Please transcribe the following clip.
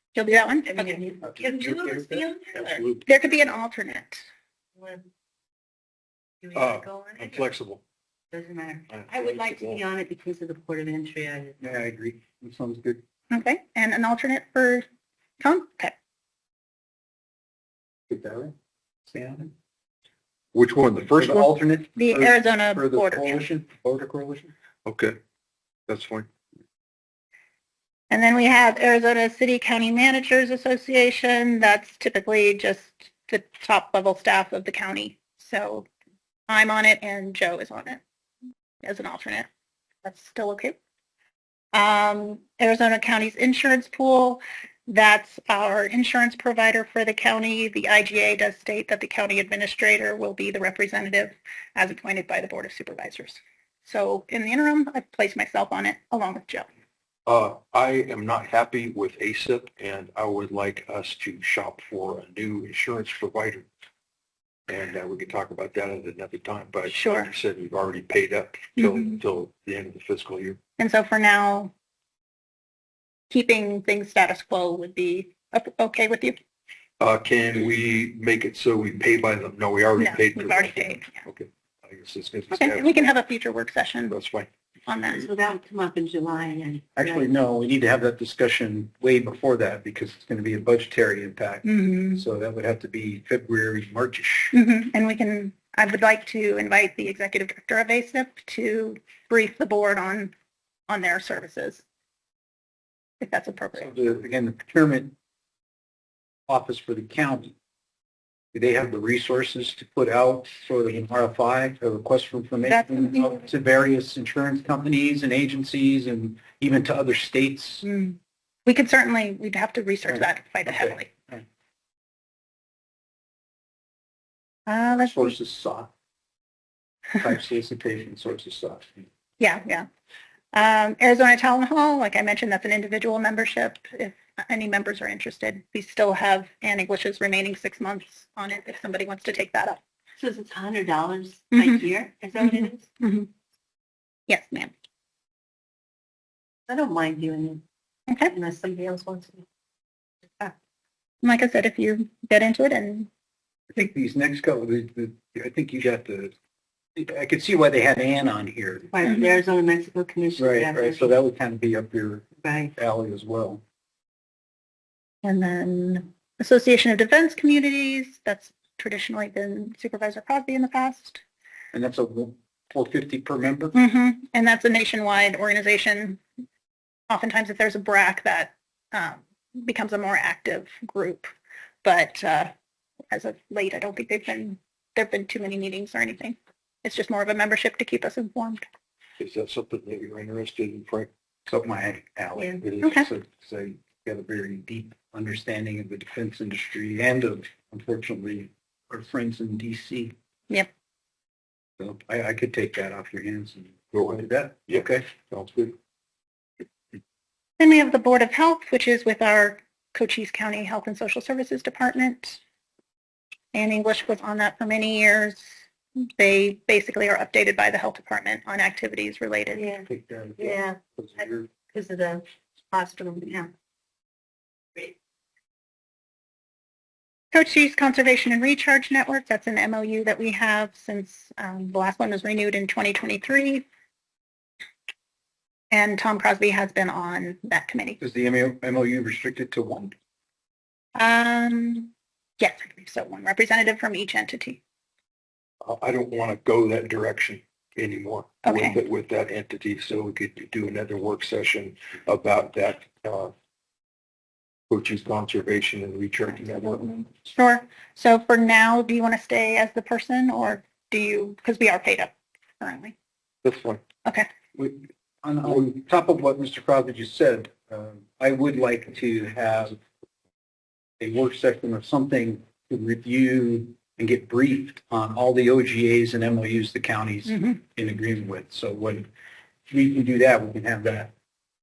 she'll do that one. I mean, Okay. can You're two of okay us with that? be on there? Absolutely. There could be an alternate. When- Do we Uh, want to go on I'm it? flexible. Doesn't matter. I'm I would like to be flexible. on it because of the port of entry. I- Yeah, I agree. That sounds good. Okay. And an alternate for Tom? Okay. Get that right. Stay on it. Which one, the first For one? Alternate The For- Arizona for the border. yeah. coalition, voter coalition? Okay, that's fine. And then we have Arizona City County Managers Association. That's typically just the top level staff of the county. So I'm on it and Joe is on it as an alternate. That's still okay. Um, Arizona County's Insurance Pool, that's our insurance provider for the county. The IGA does state that the county administrator will be the representative as appointed by the Board of Supervisors. So in the interim, I've placed myself on it along with Joe. Uh, I am not happy with ASIP and I would like us to shop for a new insurance provider. And uh, we could talk about that at another time, but like Sure. you said, we've already paid up till, Mm-hmm. Mhm. till the end of the fiscal year. And so for now, keeping things status quo would be o- okay with you? Uh, can we make it so we pay by them? No, we Oh, already No, paid. we've for- already paid, yeah. Okay, I guess it's good. Okay, and we can have a future work session That's fine. on that. So that would come up in July and. Actually, no, we need to have that discussion way before that because it's going to be a budgetary impact. Mm-hmm. So that would have to be February, Marchish. Mm-hmm. And we can, I would like to invite the executive director of ASIP to brief the board on, on their services. If that's So appropriate. the, again, the procurement office for the county, do they have the resources to put out sort of an RFI, a request for information That's- out to various insurance companies and agencies and even to other states? Mm. We could certainly, we'd have to research that quite Okay. heavily. Right. Uh, let's, Sources sought, type solicitation, sources sought. Yeah, yeah. Um, Arizona Town Hall, like I mentioned, that's an individual membership. If any members are interested, we still have Ann English's remaining six months on it if somebody wants to take that up. So it's a hundred dollars a Mm-hmm. Mhm. year? Is that what it is? Yes, ma'am. I don't mind doing Okay. it unless somebody else wants to. Like I said, if you get into it and I think these next couple, the, the, I think you got the, I could see why they had Ann on here. Right, the Arizona Mexico Commission. Mm-hmm. Right, yeah, right, so that would kind of be up your Right. alley as well. And then Association of Defense Communities, that's traditionally been Supervisor Crosby in the past. And that's a four fifty per member? Mm-hmm. And that's a nationwide organization. Oftentimes, if there's a BRAC, that um, becomes a more active group. But uh, as of late, I don't think they've been there've been too many meetings or anything. It's just more of a membership to keep us informed. Is that something that you're interested in, Frank? It's up my alley. It is, Okay. So, so you got a very deep understanding of the defense industry and of, unfortunately, our friends in DC. Yep. So I, I could take that off your hands and Go go ahead. with that. Yeah. Okay. Sounds good. Then we have the Board of Health, which is with our Cochise County Health and Social Services Department. And English was on that for many years. They basically are updated by the Health Department on activities related Yeah, Take that. yeah, Because you're- because of the hospital, yeah. Cochise Conservation and Recharge Network, that's an MOU that we have since um, the last one was renewed in 2023. And Tom Crosby has been on that committee. Is the MO MOU restricted to one? Um, yes, I believe so one representative from each entity. I- I don't want to go that direction anymore Okay. with, it- with that entity, so we could do another work session about that, uh, Cochise Conservation and Recharge Network. Sure. So for now, do you want to stay as the person or do you, because we are paid up currently? This one, We- On, on top of what Mr. Crosby just said, um, I would like to have a work session or something to review and get briefed on all the OGAs and MOUs the county's Mhm. in agreement with. So when we can do that, we can have that